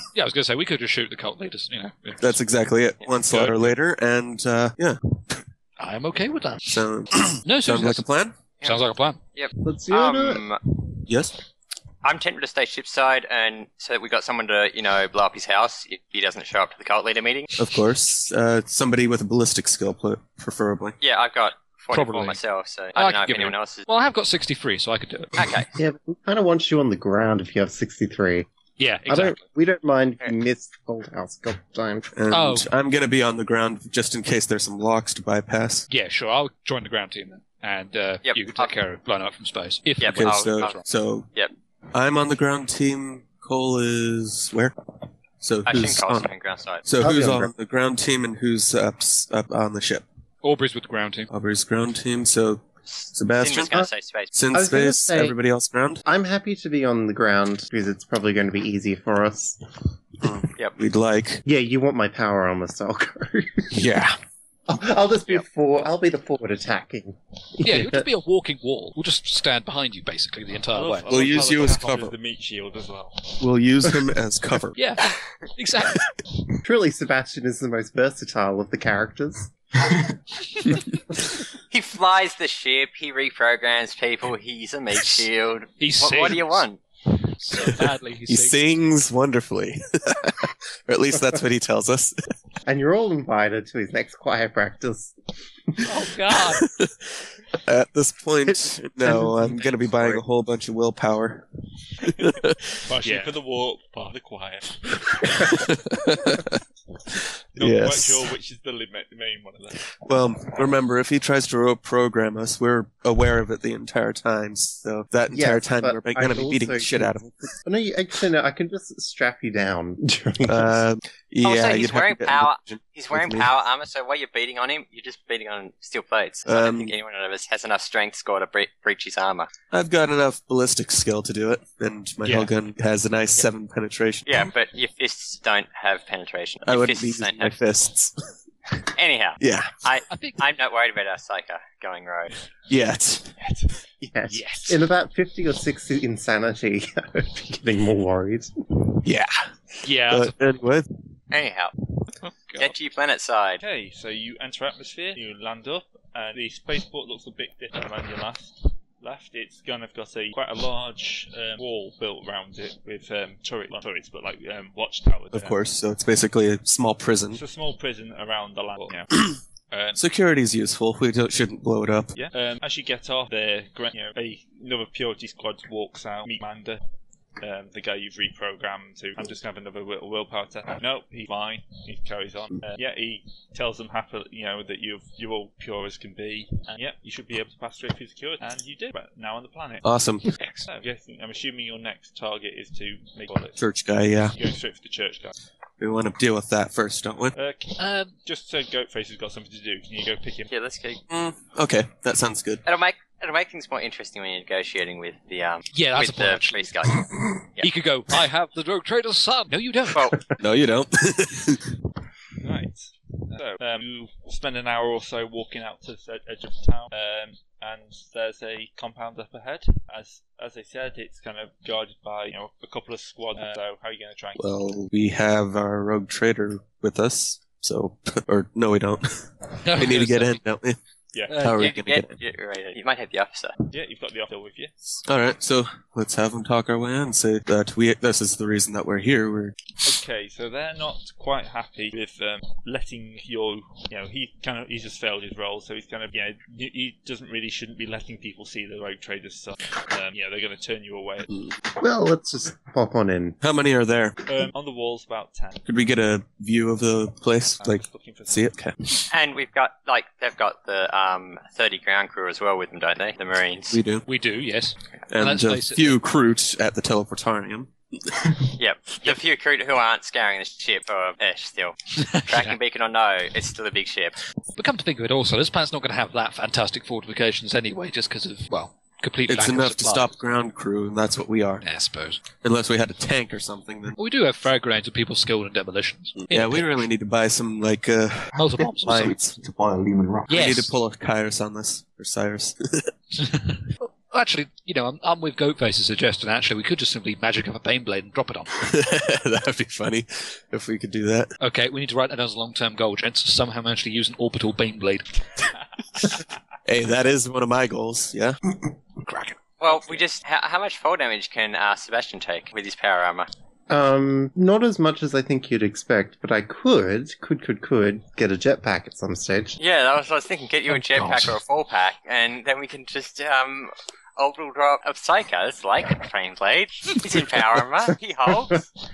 Yeah, I was going to say we could just shoot the cult leaders. You know, Yeah. That's exactly it. One slaughter later, and uh, yeah, I'm okay with that. so No, sounds seriously, like a plan. that's- sounds like a plan. Let's do it. Um, Yes. I'm tempted to stay shipside, and so that we got someone to, you know, blow up his house if he doesn't show up to the cult leader meeting. Of course, uh, somebody with a ballistic skill, pl- preferably. Yeah, I've got 44 Probably. myself, so I I can don't know if give it anyone else is. Well, I have got 63, so I could do it. Okay, Yeah, but we kind of want you on the ground if you have 63. Yeah, I don't. exactly. We don't mind if you miss the cold house. God damn. And Oh. I'm gonna be on the ground just in case there's some locks to bypass. Yeah, sure. I'll join the ground team then, and uh, Yep, you can I'll- take care of blowing up from space. If Yep, Okay, I'll- uh, so I'll- so Yep. I'm on the ground team. Cole is where? So I who's think I'll on? on ground side. So I'll be who's on the on the ground team and who's up s- up on the ship? Aubrey's with the ground team. Aubrey's ground team. So Sebastian? Sin was going to say space. since I was gonna space, say- everybody else ground. I'm happy to be on the ground because it's probably going to be easier for us. We'd like. Yeah, you want my power armor, so I'll go. Yeah. I'll I'll just be for. I'll be the forward attacking. Yeah, it would just be a walking wall. We'll just stand behind you basically the Oh, entire way. I Oh, We'll love use how you the as top is cover. The meat shield as well. We'll use him as cover. Yeah, exactly. Truly, Sebastian is the most versatile of the characters. He flies the ship, he reprograms people, he's a meat shield. He What, sings. what do you want? So badly, he, He sings. sings wonderfully. or at least that's what he tells us. And you're all invited to his next choir practice. Oh God! At this point, no, I'm going to be buying a whole bunch of willpower. Partially Yeah. for the warp, part of the quiet. Not quite yes. sure which is the limit, the main one of them. Well, remember, if he tries to rope program us, we're aware of it the entire time. So that Yes, entire time, but we're going to I be beating the also- shit out of him. Oh, no, you, actually, no. I can just strap you down. during- Uh, yeah, Also, he's you'd have to wearing get power- religion. He's wearing With me. power armor, so while you're beating on him, you're just beating on steel plates. So I Um, don't think anyone of us has enough strength score to bre- breach his armor. I've got enough ballistic skill to do it, and my Yeah. hell gun has a nice seven penetration. Yeah, but your fists don't have penetration. I Your wouldn't be fists using don't my have... fists. Anyhow, yeah, I think I'm not worried about our psycho going rogue. yet. yes. yes. In about 50 or 60 insanity, I would be getting more worried. Yeah. yeah, But anyway, Anyhow, God. get to your planet side. Okay, so you enter atmosphere, you land up, and the spaceport looks a bit different than your last. Left, it's kind of got a quite a large um, wall built around it with um, turret, not turrets, but like um, watchtowers. of Um, course. So it's basically a small prison. it's a small prison around the land. Yeah. um, Security's useful. We don't, shouldn't blow it up. yeah. Um, as you get off, the gra- you know, a, another purity squad walks out. Meet Manda, um, the guy you've reprogrammed to. I'm just gonna have another will- willpower test. Nope, he's fine. He carries on. Uh, yeah, he tells them happily, you know, that you've you're all pure as can be, and yeah, you should be able to pass straight through security, and you do. But now on the planet. Awesome. So, I'm, guessing, I'm assuming your next target is to make bullets. Church guy, yeah. You're Going straight for the church guy. We want to deal with that first, don't we? Uh, c- um, just so Goatface has got something to do, can you go pick him? Yeah, let's go. Mm, okay, that sounds good. It'll make it'll make things more interesting when you're negotiating with the um yeah, that's with a point. the actually. police guy. yeah. He could go. I have the rogue trader's son. No, you don't. Well, No, you don't. Right. So um, you spend an hour or so walking out to the edge of town, um, and there's a compound up ahead. As as I said, it's kind of guarded by you know a couple of squads. Uh, so how are you going to try? And... well, we have our rogue trader with us, so. Or, no, we don't. No, We need to get so- in, don't we? Yeah. How Uh, are we yeah, going to yeah, get in? you're right. You might have the officer. yeah, you've got the officer with you. Alright, so let's have him talk our way in. Say that we. This is the reason that we're here. We're Okay, so they're not quite happy with um, letting your, you know, he kind of he's just failed his role, so he's kind of, you know, he- he doesn't really shouldn't be letting people see the rogue traders stuff. Um, yeah, they're going to turn you away. Well, let's just pop on in. How many are there? Um, on the walls, about ten. Could we get a view of the place? I'm Like, just looking for see it? Okay. And we've got like they've got the um, thirty ground crew as well with them, don't they? The Marines. We do. We do, yes. And let's a face it- few Crutes at the teleportarium. Yep. The few crew who aren't scouring the ship are eh, still tracking beacon or no, it's still a big ship. But come to think of it, also, this planet's not going to have that fantastic fortifications anyway, just because of well, complete. It's lack enough of to supply. stop ground crew, and that's what we are. Yeah, I suppose. Unless we had a tank or something, then. Well, we do have frag grenades and people skilled in demolitions. Mm. Yeah, we really need to buy some, like, uh, Multi bombs. Mine. It's to buy a Lehman Rock. we Yes. need to pull a Kairos on this, or Cyrus. Actually, you know, I'm, I'm with Goatface's suggestion. Actually, we could just simply magic up a bane blade and drop it on. that would be funny if we could do that. Okay, we need to write that down as a long-term goal, gents. Somehow manage to use an orbital bane blade. Hey, that is one of my goals, yeah? Well, we just how, how much fall damage can uh, Sebastian take with his power armor? Um, not as much as I think you'd expect, but I could, could, could, could get a jetpack at some stage. Yeah, that was what I was thinking. Get you a jetpack God. or a fall pack, and then we can just um, orbital drop of Psycho. It's like a train blade. He's in power armor. He holds.